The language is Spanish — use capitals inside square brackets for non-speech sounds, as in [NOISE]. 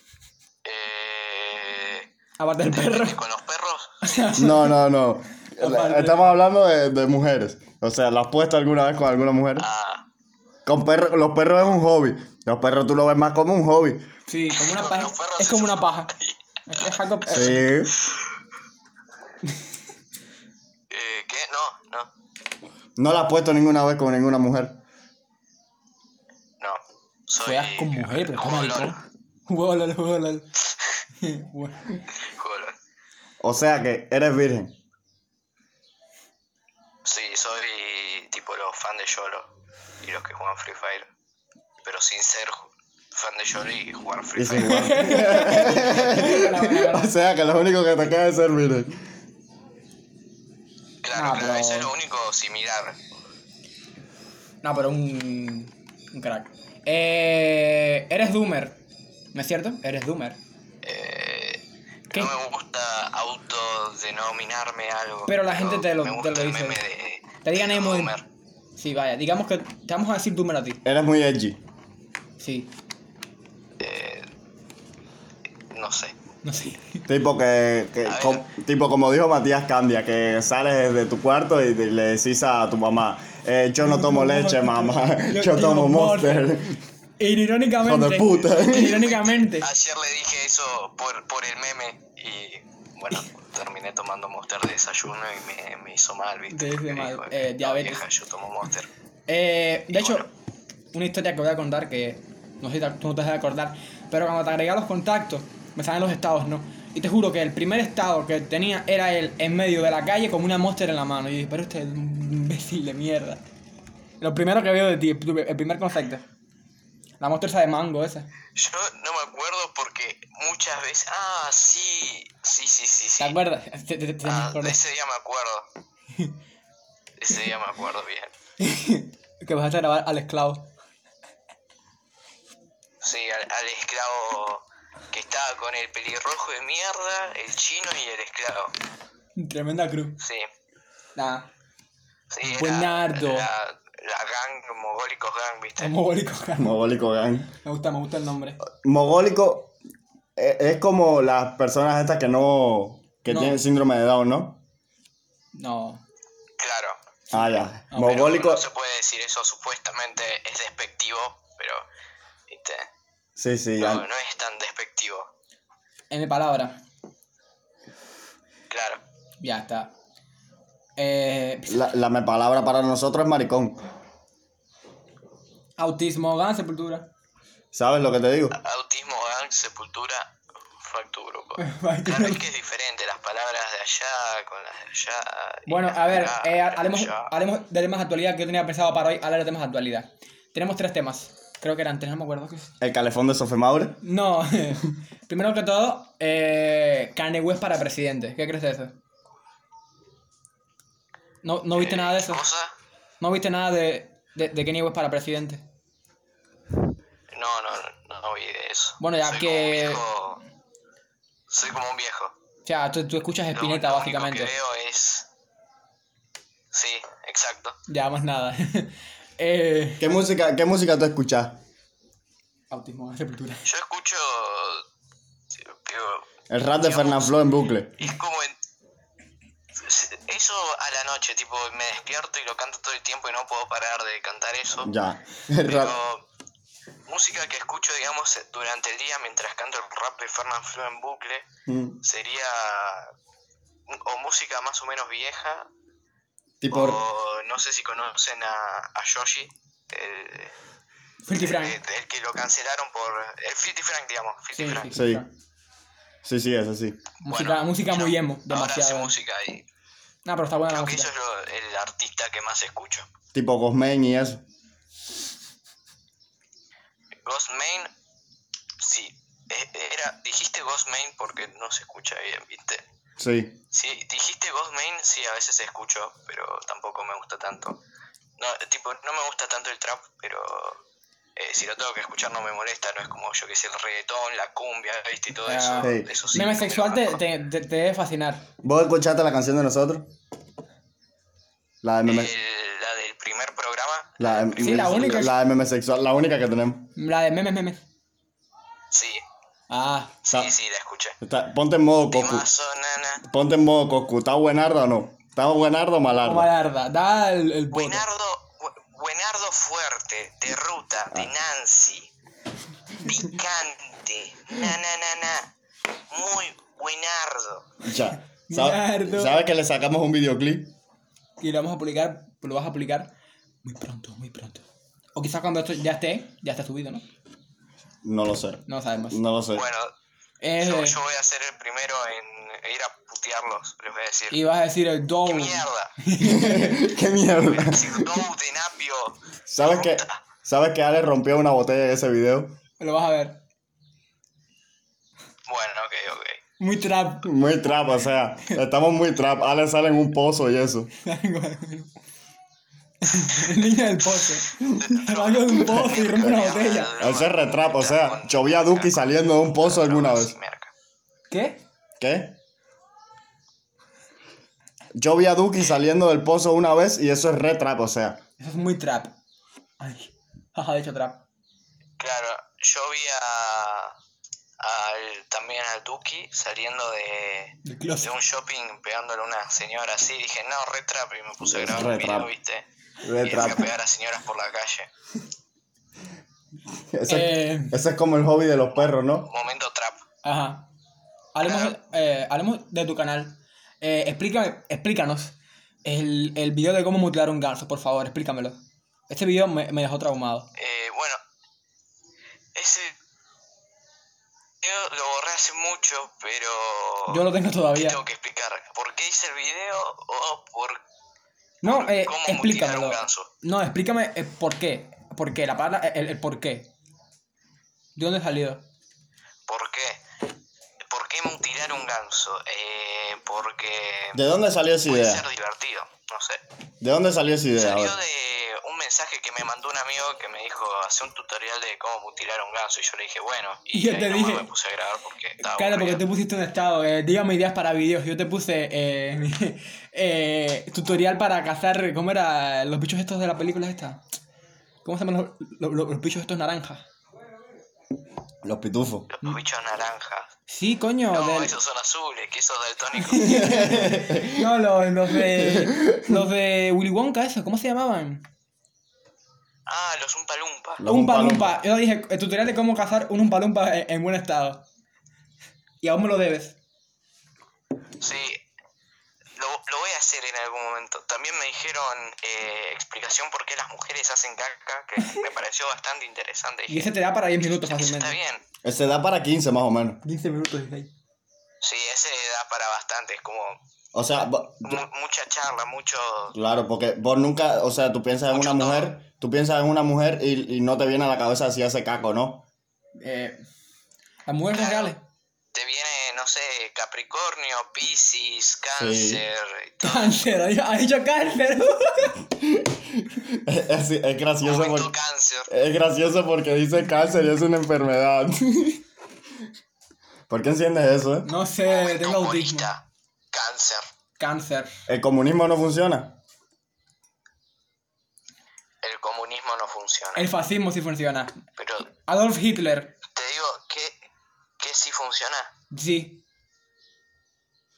Eh, Aparte del [LAUGHS] perro. con los perros. No, no, [LAUGHS] no. Aparte. Estamos hablando de, de mujeres. O sea, ¿la has puesto alguna vez con alguna mujer? Ah, Con perros, los perros es un hobby. Los perros tú lo ves más como un hobby. Sí, como una paja. Los perros Es se como una son- [LAUGHS] paja. Es, es algo. eh, Sí. eh, ¿Qué? No, no, No la has puesto ninguna vez con ninguna mujer. no. Soy. Juegas con mujeres, pero ¿cómo juego LOL, maricón? [LAUGHS] Juego LOL, juego LOL. [LAUGHS] Bueno, juego LOL. O sea que eres virgen. Sí, soy tipo los fan de YOLO y los que juegan Free Fire. Pero sin ser ju- fan de YOLO y jugar Free Y sin Fire. [LAUGHS] jugar. o sea que lo único que te queda es ser virgen. Claro, Ah, claro, pero- eso es lo único similar. [LAUGHS] No, pero un. Un crack. Eh, eres Doomer. ¿No es cierto? Eres Doomer. Eh, ¿Qué? No me gusta autodenominarme algo. Pero la gente te lo- me te gusta lo el dice. meme de- Te digan de emo. Homer. Sí, vaya. Digamos que te vamos a decir Doomer a ti. Eres muy edgy. Sí. Eh, no sé. No sé. [LAUGHS] Tipo que, que- A ver. com- tipo como dijo Matías Candia, que sales de tu cuarto y de- le decís a tu mamá, eh, yo no tomo [LAUGHS] leche, mamá, [LAUGHS] Yo yo tomo tomo Monster. [LAUGHS] E Irónicamente. Hijo de puta. [LAUGHS] Irónicamente. Ayer le dije eso por, por el meme y bueno, terminé tomando Monster de desayuno y me, me hizo mal, ¿viste? Te hizo Porque mal, dijo, eh, "No, diabetes". vieja, yo tomo Monster. Eh, de Y hecho, bueno. una historia que voy a contar que no sé si te- tú no te vas a acordar, pero cuando te agregaba los contactos, me salen los estados, ¿no? Y te juro que el primer estado que tenía era el en medio de la calle con una monster en la mano. Y yo dije, pero este es un imbécil de mierda. Lo primero que veo de ti, el pr- el primer concepto. La monster esa de mango esa. Yo no me acuerdo porque muchas veces. Ah, sí, sí, sí, sí. sí. ¿Te acuerdas? Te- te- te- te- Ah, me acuerdo. de ese día me acuerdo. Ese día me acuerdo bien. que vas a grabar al esclavo. Sí, al, al esclavo que estaba con el pelirrojo de mierda, el chino y el esclavo. Tremenda cruz. Sí, Nada. sí. era Buenardo. La, la gang, mogólicos gang, [LAUGHS] ¿viste? Es mogólico. Mogólico gang. Me gusta, me gusta el nombre. Mogólico e- es como las personas estas que no. que No. tienen síndrome de Down, ¿no? No. Claro. Ah, ya. Ah, Pero Mogólico. No se puede decir eso, supuestamente es despectivo, pero. ¿viste? Sí, sí, ya. No, no es tan despectivo. M palabra. Claro. Ya está. Eh, La, la me- palabra para nosotros es maricón. autismo, gana sepultura. ¿Sabes lo que te digo? Autismo, gang, sepultura, facturo. [LAUGHS] Claro, es que es diferente las palabras de allá con las de allá. y Bueno, las a de ver, acá, eh, las de hablemos, allá. hablemos de temas de actualidad que yo tenía pensado para hoy. Hablar de temas de actualidad. Tenemos tres temas. Creo que eran tres, no me acuerdo. qué es. El calefón de Sofemaure. No, [LAUGHS] primero que todo, eh, Kanye West para presidente. ¿Qué crees de eso? ¿No, no viste Eh, nada de eso? ¿Cosa? ¿No viste nada de, de, de Kanye West para presidente? No, no, no, no vi de eso. Bueno, ya Soy que- como un viejo- Soy como un viejo. O sea, tú, tú escuchas Lo- Spinetta, lo único básicamente. que veo es. Sí, exacto. Ya, más nada. [LAUGHS] eh, ¿Qué música, qué música tú escuchas? autismo, [LAUGHS] sepultura. Yo escucho. digo, El rap de Yo- Fernanfloo en bucle. Es como en- Eso a la noche, tipo, me despierto y lo canto todo el tiempo y no puedo parar de cantar eso. Ya. [LAUGHS] El rap. Pero música que escucho, digamos, durante el día mientras canto el rap de Fernand Flo en bucle Mm. sería o música más o menos vieja Tipo. o no sé si conocen a, a Yoshi, el, Filthy Frank. el- el que lo cancelaron por... El Filthy Frank, digamos. Filthy Sí, Frank. sí, Sí. claro. Sí, sí, es así. Música, Bueno, música muy yo emo, Ahora hace demasiado. emo. música y No, pero está buena la creo que música. eso es lo- el artista que más escucho. Tipo Cosmen y eso. Ghost Main, sí. e- Era, dijiste Ghost Main porque no se escucha bien, ¿viste? Sí. Sí, dijiste Ghost Main, sí, a veces escucho, pero tampoco me gusta tanto. No, tipo, no me gusta tanto el trap, pero eh, si lo tengo que escuchar no me molesta, no es como yo que sé, el reggaetón, la cumbia, ¿viste? Y todo Ah, eso. sí. eso sí, Meme no me sexual lo te, banco. te, te, te debe fascinar. ¿Vos escuchaste la canción de nosotros? La de meme. El- Eh, la del primer programa, La de, Eh, Sí, la única. la de meme sexual. La única que tenemos. La de memes, memes. sí, Ah, sí, Está- sí, la escuché. está- ponte en modo Coscu. Timazo, nana. Ponte en modo Coscu. ¿Está buenarda o no? ¿Está buenarda o como malarda? Malarda. Da el, el voto. Buenardo, Bu- Buenardo fuerte, de ruta, de Nancy. Picante, na na na na. Muy buenardo. Ya. Buenardo. ¿Sabes que le sacamos un videoclip? Y lo vamos a publicar, lo vas a publicar muy pronto, muy pronto. O quizás cuando esto ya esté, ya está subido, ¿no? No lo sé. No sabemos. No lo sé. Bueno, Eh, yo, yo voy a ser el primero en ir a putearlos, les voy a decir. y vas a decir el Oh. do. [LAUGHS] ¡Qué mierda! ¿Qué mierda? Si Go de Napio. ¿Sabes que, ¿Sabes que Ale rompió una botella en ese video? Lo vas a ver. Bueno, ok, ok. Muy trap. [LAUGHS] Muy trap, o sea, estamos muy trap. Ale sale en un pozo y eso. Niña del pozo. Algo de un pozo y rompe una botella. Ese es retrap, o sea, chovía Duki saliendo de un pozo alguna vez. Merca. ¿Qué? ¿Qué? Yo vi a Duki saliendo del pozo una vez y eso es retrap, o sea. Eso es muy trap. Ay, jaja, de hecho trap. Claro, yo vi a, al- también al Duki saliendo de, Del de closet. un shopping pegándole a una señora así. Dije, no, retrap. Y me puse a Es grabar un re video, trap. ¿viste? Y le fui a Retrap. pegar a señoras por la calle. Ese, Eh, ese es como el hobby de los perros, ¿no? Momento trap. ajá. Hablemos, eh, hablemos de tu canal. Eh, explícame, explícanos el, el video de cómo mutilar un ganso, por favor, explícamelo. Este video me, me dejó traumado. Eh, bueno, ese. Yo lo borré hace mucho, pero. Yo lo tengo ¿qué todavía. tengo que explicar? ¿Por qué hice el video o por No, eh, cómo mutilar explícamelo. un ganso? No, explícame el por qué. ¿Por qué? La palabra, el, el por qué. ¿De dónde salió? ¿Por qué? ¿Por qué mutilar un ganso? Eh, porque ¿De dónde salió esa puede ser idea? divertido, no sé. ¿De dónde salió esa idea? A ver. Salió de un mensaje que me mandó un amigo que me dijo, hace un tutorial de cómo mutilar un ganso. Y yo le dije, bueno, y, Y yo ahí te nomás dije, me puse a grabar porque estaba Claro, porque aburrido. tú pusiste un estado. eh, dígame ideas para videos. Yo te puse eh, eh, tutorial para cazar. ¿Cómo era? Los bichos estos de la película esta. ¿Cómo se llaman los, los- los bichos estos naranjas? Los pitufos. Los bichos naranjas. Sí, coño. No, del- esos son azules, que esos [LAUGHS] daltónicos. No, los, los de. Los de Willy Wonka, esos, ¿cómo se llamaban? Ah, los umpalumpa. Los un Oompa palumpa. Yo dije, el tutorial de cómo cazar un palumpa en, en buen estado. Y aún me lo debes. Sí. Lo, lo voy a hacer en algún momento. También me dijeron eh, explicación por qué las mujeres hacen caca, que me pareció bastante interesante. Y Dije, ese te da para 10 minutos "Eso está fácilmente. bien. Se da para 15 más o menos. 15 minutos desde ahí. Sí, ese da para bastante, es como O sea, va- mu- mucha charla, mucho... Claro, porque vos nunca, o sea, tú piensas en Mucho una todo. mujer, tú piensas en una mujer y, y no te viene a la cabeza si hace caco, ¿no? [LAUGHS] Eh, las mujeres son reales. Te viene, no sé, Capricornio, Piscis, Cáncer, y [LAUGHS] todo. [LAUGHS] Cáncer, ha dicho [LAUGHS] cáncer. Es, es gracioso Momento porque, Cáncer. es gracioso porque dice cáncer y es una enfermedad. ¿Por qué enciendes eso? eh? No sé, tengo Momento autismo. Corista, Cáncer. Cáncer. El comunismo no funciona. El comunismo no funciona. El fascismo sí funciona. Pero Adolf Hitler. te digo que, que sí funciona. Sí.